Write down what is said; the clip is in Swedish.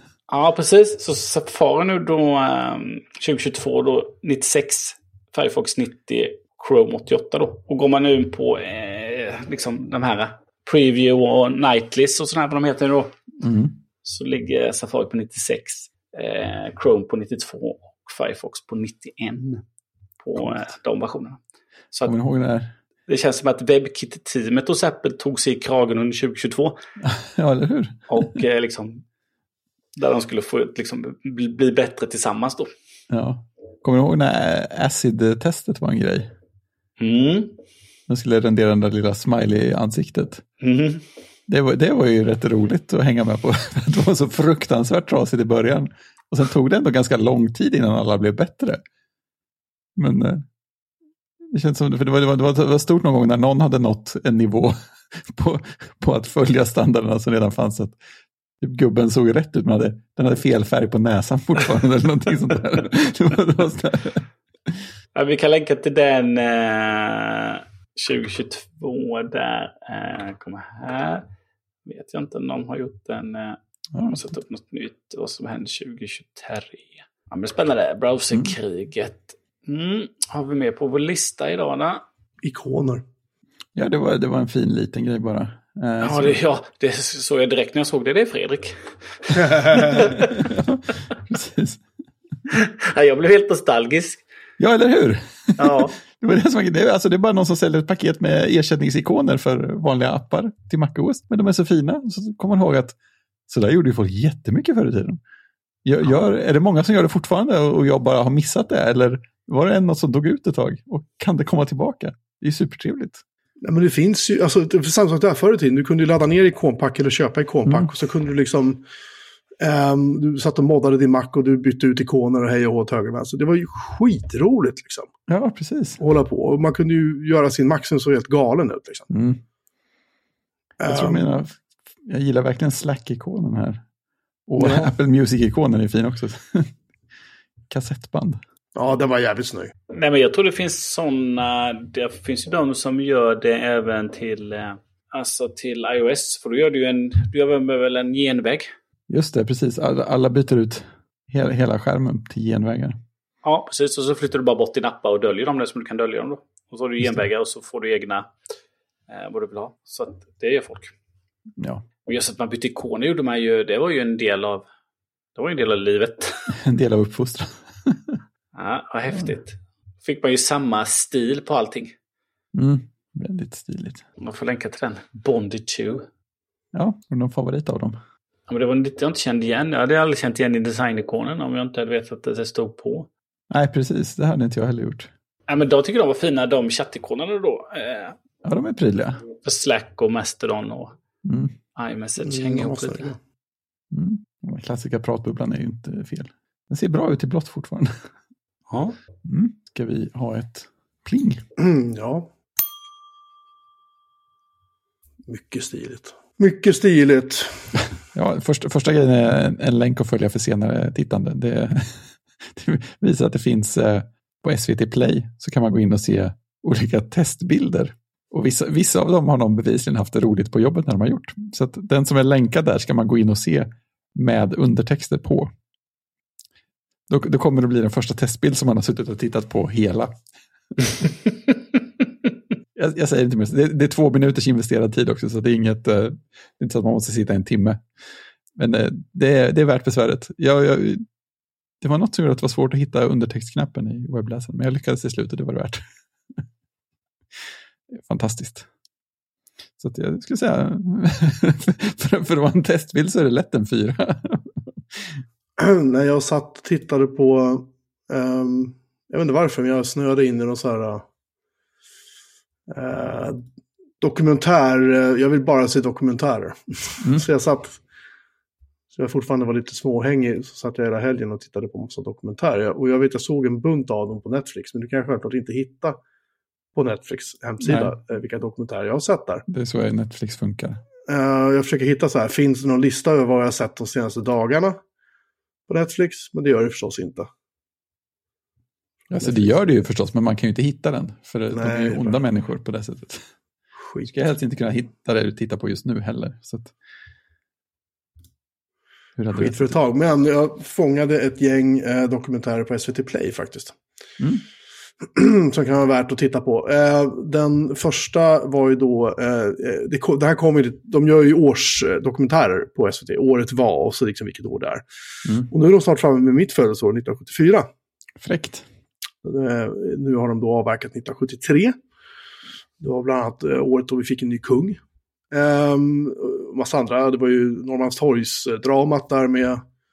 Ja, precis. Så Safari nu då eh, 2022 då 96, Firefox 90, Chrome 88 då. Och går man nu på eh, liksom de här Preview och Nightlist och sådär vad de heter då. Mm. Så ligger Safari på 96, eh, Chrome på 92 och Firefox på 91. På eh, de versionerna. Så att ihåg det här? det känns som att WebKit-teamet hos Apple tog sig i kragen under 2022. Ja, eller hur? Och eh, liksom, där de skulle få liksom, bli, bli bättre tillsammans då. Ja. Kommer ni ihåg när acid-testet var en grej? Mm. De skulle rendera den där lilla smiley-ansiktet. Mm. Det var, det var ju rätt roligt att hänga med på. Det var så fruktansvärt trasigt i början. Och sen tog det ändå ganska lång tid innan alla blev bättre. Men eh, det känns som, för det var, det, var, det var- det var stort någon gång när någon hade nått en nivå på, på att följa standarderna som redan fanns. Att typ gubben såg rätt ut, men hade, den hade fel färg på näsan fortfarande eller någonting sånt där. Det var, det var sådär. Ja, vi kan länka till den eh, 2022 där. Eh, kommer här. Vet jag inte om någon har gjort den. Eh, de har satt upp något nytt. Vad som händer 2023. Ja, men spännande. Browserkriget. Mm. Har vi med på vår lista idag då? Ikoner. Ja, det var, det var en fin liten grej bara. Eh, Ja, det, ja, det såg jag direkt när jag såg det. Det är Fredrik. ja, precis. Ja, jag blev helt nostalgisk. Ja, eller hur? Ja. Det, var det, som, var- det, är, alltså, det är bara någon som säljer ett paket med ersättningsikoner för vanliga appar till MacOS. Men de är så fina. Så kommer man ihåg att så där gjorde ju folk jättemycket förr i tiden. Gör, gör, är det många som gör det fortfarande och jag bara har missat det? Eller var det något som dog ut ett tag? Och kan det komma tillbaka? Det är supertrevligt. Ja, men det finns ju, alltså det- samma sak där förr i tiden. Du kunde ju ladda ner ikonpack eller köpa ikonpack. Mm. Och så kunde du liksom, ehm, du satt och moddade din Mac och du bytte ut ikoner och hej och åt höger och vänster. Det var ju skitroligt liksom. Ja, precis. Att hålla på. Och man kunde ju göra sin Mac som så helt galen ut liksom. Mm. Jag tror Ehm, mina, jag gillar verkligen Slack-ikonen här. Och Ja. Apple Music-ikonen är fin också. Kassettband. Ja, den var jävligt snygg. Nej, men jag tror det finns sådana. Det finns ju de som gör det även till, eh, alltså till iOS. För då gör du ju en, du gör väl en genväg. Just det, precis. Alla, byter ut hela, hela skärmen till genvägar. Ja, precis. Och så flyttar du bara bort din appar och döljer dem där som du kan dölja dem då. Och så har du genvägar och så får du egna eh, vad du vill ha. Så det gör folk. Ja, Och just att man bytte ikoner gjorde man ju, det var ju en del av, det var en del av livet. en del av uppfostran. Ja, vad häftigt. Fick man ju samma stil på allting. Mm, väldigt stiligt. Man får länka till den. Bonded 2. Ja, du någon favorit av dem? Ja, men det var lite jag inte kände igen. Jag hade aldrig känt igen i designikonen om jag inte hade vetat att det stod på. Nej, precis. Det hade inte jag heller gjort. Ja, men de tycker de var fina, de chattikonerna då. Eh, Ja, de är prydliga. för Slack och Mastodon och Mm. iMessage Mm, hänger ihop lite. Mm. Den klassiska pratbubblan är ju inte fel. Den ser bra ut i blått fortfarande. Ja. Mm. Ska vi ha ett pling? Mm, ja. Mycket stiligt. Mycket stiligt. Ja, första, första grejen är en, en länk att följa för senare tittande. Det, det visar att det finns eh, på SVT Play så kan man gå in och se olika testbilder. Och vissa, vissa av dem har de bevisligen haft det roligt på jobbet när de har gjort. Så att den som är länkad där ska man gå in och se med undertexter på. Då, då kommer det bli den första testbild som man har suttit och tittat på hela. jag, jag, säger inte mer, det, det, är två minuters investerad tid också, så det är inget, eh, det är inte så att man måste sitta en timme. Men eh, det, är, det är värt besväret. Jag, jag, det var något som gjorde att det var svårt att hitta undertextknappen i webbläsaren, men jag lyckades till slut och det var det värt. Fantastiskt. Så jag skulle säga, för, för att vara en testbild så är det lätt en fyra. När jag satt och tittade på, um, jag vet inte varför, men jag snöade in i någon så här uh, dokumentär, jag vill bara se dokumentärer. Mm. så jag satt, så jag fortfarande var lite småhängig, så satt jag hela helgen och tittade på massa dokumentärer. Och jag vet, jag såg en bunt av dem på Netflix, men du kan självklart inte hitta på Netflix hemsida Nej. Eh, vilka dokumentärer jag har sett där. Det är så Netflix funkar. Uh, jag försöker hitta så här, finns det någon lista över vad jag har sett de senaste dagarna på Netflix? Men det gör det förstås inte. Alltså det gör det ju förstås, men man kan ju inte hitta den. För Nej, de är ju onda människor på det sättet. Skit. Du ska helst inte kunna hitta det du tittar på just nu heller. Så att... Skitföretag, men jag fångade ett gäng eh, dokumentärer på SVT Play faktiskt. Mm. som kan vara värt att titta på. Eh, den första var ju då, eh, det, det, här kommer ju, de gör ju årsdokumentärer på SVT, året var och så liksom vilket år det är. Mm. Och nu är de snart framme med mitt födelseår 1974. Fräckt. Eh, nu har de då avverkat 1973. Det var bland annat året då vi fick en ny kung. Um, massa andra, det var ju Norrmalmstorgsdramat där med